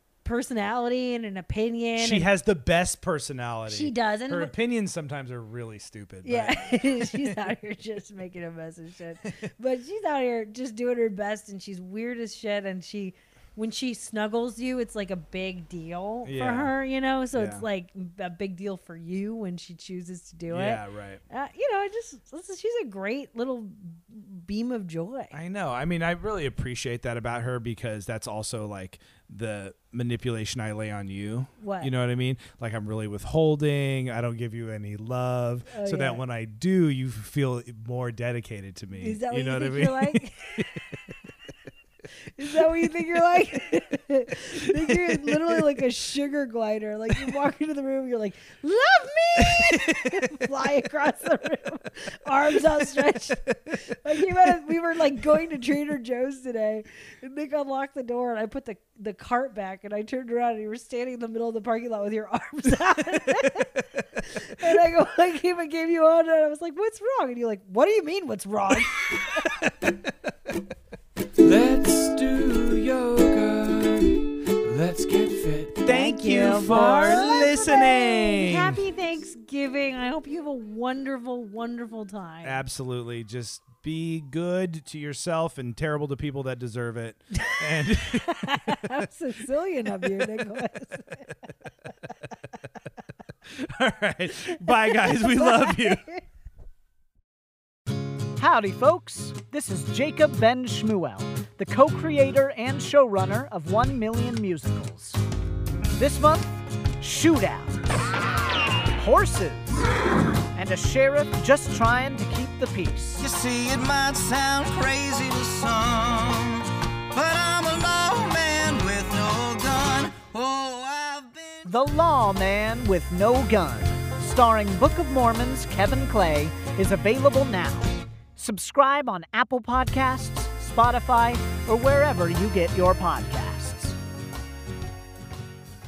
personality and an opinion. She and- has the best personality. She does, and Her wh- opinions sometimes are really stupid. but- yeah, she's out here just making a mess of shit, but she's out here just doing her best, and she's weird as shit. And she, when she snuggles you, it's like a big deal Yeah. for her, you know. So Yeah. it's like a big deal for you when she chooses to do it. yeah, right. uh, you know, it just this is- she's a great little beam of joy. I know. I mean, I really appreciate that about her because that's also like the manipulation I lay on you. What? You know what I mean? Like I'm really withholding. I don't give you any love, Oh, so yeah. that when I do, you feel more dedicated to me. Is that you what know what you think I mean? you're like? Is that what you think you're like? Think you're literally like a sugar glider. Like you walk into the room, you're like, "Love me!" Fly across the room, arms outstretched. Like you had, we were like going to Trader Joe's today, and Nick unlocked the door, and I put the the cart back, and I turned around, and you were standing in the middle of the parking lot with your arms out. and I go, I came and gave you a hug, and I was like, "What's wrong?" And you're like, "What do you mean, what's wrong?" Let's do yoga. Let's get fit. Thank you you for for listening. Happy Thanksgiving. I hope you have a wonderful, wonderful time. Absolutely. Just be good to yourself and terrible to people that deserve it. And How Sicilian of you, Nicholas. all right. Bye guys. We love you. Howdy, folks! This is Jacob Ben Shmuel, the co creator and showrunner of 1 Million Musicals. This month, shootout, horses, and a sheriff just trying to keep the peace. You see, it might sound crazy to some, but I'm a lawman with no gun. Oh, I've been. The Lawman with No Gun, starring Book of Mormon's Kevin Clay, is available now. Subscribe on Apple Podcasts, Spotify, or wherever you get your podcasts.